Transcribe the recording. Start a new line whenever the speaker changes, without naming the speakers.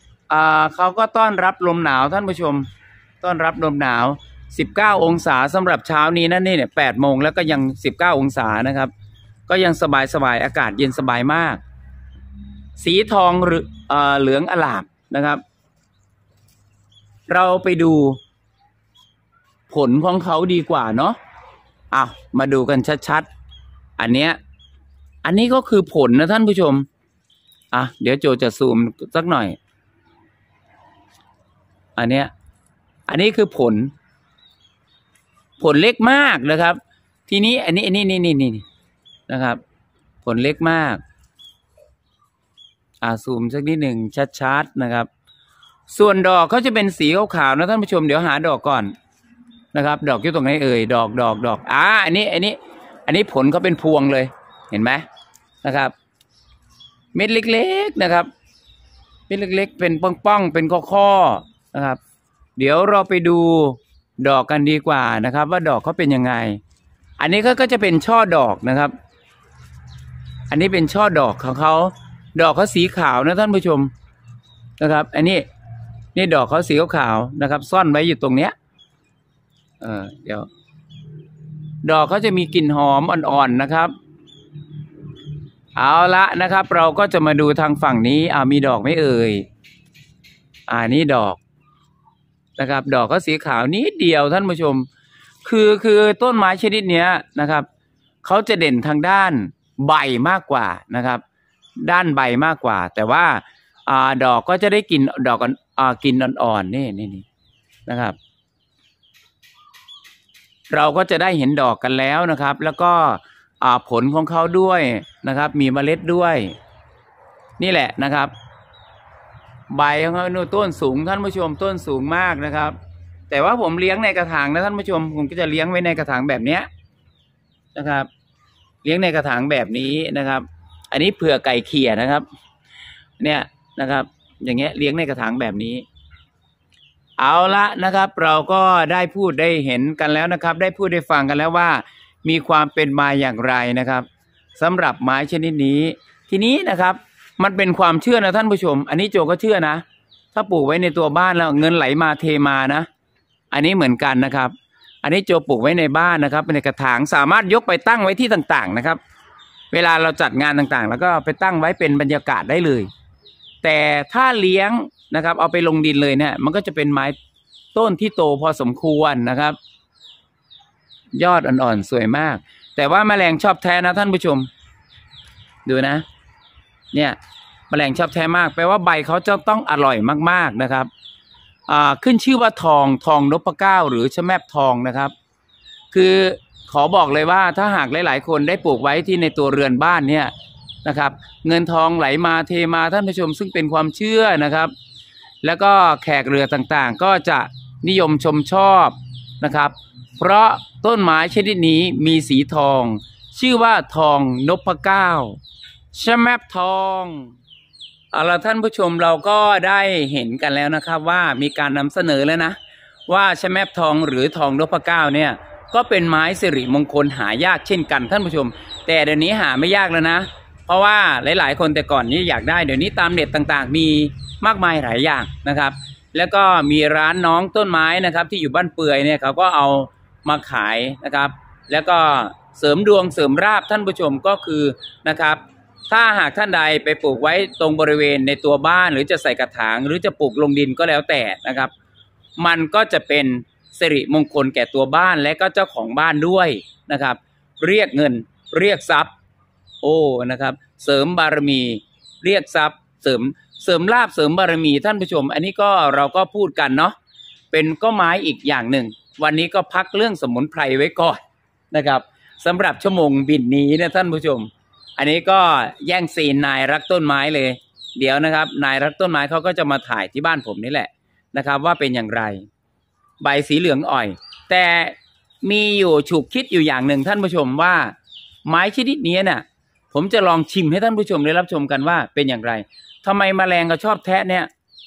เขาก็ต้อนรับลมหนาวท่านผู้ชม ต้อนรับลมหนาว 19 องศาสำหรับเช้านี้นั่นนี่เนี่ย8โมงแล้วก็ยัง 19 องศานะครับ ก็ยังสบายสบายอากาศเย็นสบายมาก สีทองหรือเหลืองอลามนะครับ เราไปดูผลของเขาดีกว่าเนาะอะมาดูกันชัดๆ อันเนี้ย อันนี้ก็คือผลนะท่านผู้ชม อะเดี๋ยวโจจะซูมสักหน่อย อันเนี้ย อันนี้คือผล ผลเล็กมากนะครับ ทีนี้อันนี้อันนี้นี่นี่นี่นะครับ ผลเล็กมาก อ่าซูมสักนิดหนึ่งชัดๆนะครับ ส่วนดอกเขาจะเป็นสีขาวๆนะท่านผู้ชมเดี๋ยวหาดอกก่อนนะครับ ดอกอยู่ตรงไหนเอ่ยดอกดอกดอกอ่าอันนี้ อันนี้ อันนี้ผลเขาเป็นพวงเลย เห็นไหมนะครับ เม็ดเล็กๆนะครับ เม็ดเล็กๆ เป็นป้องๆเป็นข้อๆนะครับ เดี๋ยวเราไปดูดอกกันดีกว่านะครับ ว่าดอกเขาเป็นยังไง อันนี้ก็จะเป็นช่อดอกนะครับ อันนี้เป็นช่อดอกของเขาดอกเขาสีขาวนะท่านผู้ชมนะครับ อันนี้นี่ดอกเขาสีขาวๆนะครับ ซ่อนไว้อยู่ตรงเนี้ยเออเดี๋ยว ดอกเขาจะมีกลิ่นหอมอ่อนๆนะครับ เอาละนะครับ เราก็จะมาดูทางฝั่งนี้อ่ามีดอกไม่เอ่ยอ่านี่ดอกนะครับ ดอกก็สีขาวนิดเดียวท่านผู้ชม คือคือต้นไม้ชนิดเนี้ยนะครับเขาจะเด่นทางด้านใบมากกว่านะครับ ด้านใบมากกว่า แต่ว่าอ่าดอกก็จะได้กลิ่นดอกอ่อนอ่ากลิ่นอ่อนๆนี่นี่นี่นะครับ เราก็จะได้เห็นดอกกันแล้วนะครับ แล้วก็ ผลของเขาด้วยนะครับ มีเมล็ดด้วย นี่แหละนะครับ ใบของเขาต้นสูงท่านผู้ชมต้นสูงมากนะครับ แต่ว่าผมเลี้ยงในกระถางนะท่านผู้ชมผมก็จะเลี้ยงไว้ในกระถางแบบเนี้ยนะครับ เลี้ยงในกระถางแบบนี้นะครับ อันนี้เผื่อไก่เขี่ยนะครับ เนี่ยนะครับ อย่างเงี้ยเลี้ยงในกระถางแบบนี้เอาละนะครับ เราก็ได้พูดได้เห็นกันแล้วนะครับ ได้พูดได้ฟังกันแล้วว่า มีความเป็นมาอย่างไรนะครับสำหรับไม้ชนิดนี้ ทีนี้นะครับมันเป็นความเชื่อนะท่านผู้ชม อันนี้โจก็เชื่อนะ ถ้าปลูกไว้ในตัวบ้านแล้วเงินไหลมาเทมานะ อันนี้เหมือนกันนะครับ อันนี้โจปลูกไว้ในบ้านนะครับในกระถางสามารถยกไปตั้งไว้ที่ต่างๆนะครับ เวลาเราจัดงานต่างๆ แล้วก็ไปตั้งไว้เป็นบรรยากาศได้เลย แต่ถ้าเลี้ยงนะครับ เอาไปลงดินเลยเนี่ยมันก็จะเป็นไม้ต้นที่โตพอสมควรนะครับ ยอดอ่อนๆสวยมาก แต่ว่าแมลงชอบแท้นะท่านผู้ชม ดูนะ เนี่ยแมลงชอบแท้มากแปลว่าใบเขาจะต้องอร่อยมากๆนะครับอ่าขึ้นชื่อว่าทองทองนพเก้าหรือชแมบทองนะครับ คือขอบอกเลยว่าถ้าหากหลาย ๆ คนได้ปลูกไว้ที่ในตัวเรือนบ้านเนี่ยนะครับ เงินทองไหลมาเทมาท่านผู้ชม ซึ่งเป็นความเชื่อนะครับ แล้วก็แขกเรือต่างๆ ก็จะนิยมชมชอบนะครับ เพราะต้นไม้ชนิดนี้มีสีทอง ชื่อว่าทองนพเก้าชแมบทองเอาละท่านผู้ชมเราก็ได้เห็นกันแล้วนะครับ ว่ามีการนำเสนอแล้วนะ ว่าชแมบทองหรือทองนพเก้าเนี่ยก็เป็นไม้สิริมงคลหายากเช่นกันท่านผู้ชม แต่เดี๋ยวนี้หาไม่ยากแล้วนะ เพราะว่าหลาย ๆ คนแต่ก่อนนี้อยากได้เดี๋ยวนี้ตามเน็ตต่างๆ มีมากมายหลายอย่างนะครับ แล้วก็มีร้านน้องต้นไม้นะครับ ที่อยู่บ้านเปื่อยเนี่ยเขาก็เอา มาขายนะครับ แล้วก็เสริมดวงเสริมราบท่านผู้ชมก็คือนะครับ ถ้าหากท่านใดไปปลูกไว้ตรงบริเวณในตัวบ้าน หรือจะใส่กระถางหรือจะปลูกลงดินก็แล้วแต่นะครับ มันก็จะเป็นสิริมงคลแก่ตัวบ้านและก็เจ้าของบ้านด้วยนะครับ เรียกเงินเรียกทรัพย์ โอ้นะครับ เสริมบารมี เรียกทรัพย์ เสริมเสริมลาบเสริมบารมีท่านผู้ชม อันนี้ก็เราก็พูดกันเนาะเป็นก็ไม้อีกอย่างหนึ่ง วันนี้ก็พักเรื่องสมุนไพรไว้ก่อนนะครับสำหรับชั่วโมงบินนี้นะท่านผู้ชม อันนี้ก็แย่งซีนนายรักต้นไม้เลย เดี๋ยวนะครับ นายรักต้นไม้เขาก็จะมาถ่ายที่บ้านผมนี่แหละนะครับ ว่าเป็นอย่างไร ใบสีเหลืองอ่อย แต่มีอยู่ฉุกคิดอยู่อย่างหนึ่งท่านผู้ชมว่า ไม้ชนิดนี้เน่ะผมจะลองชิมให้ท่านผู้ชมได้รับชมกันว่าเป็นอย่างไรทำไมแมลงก็ชอบแทะเนี่ย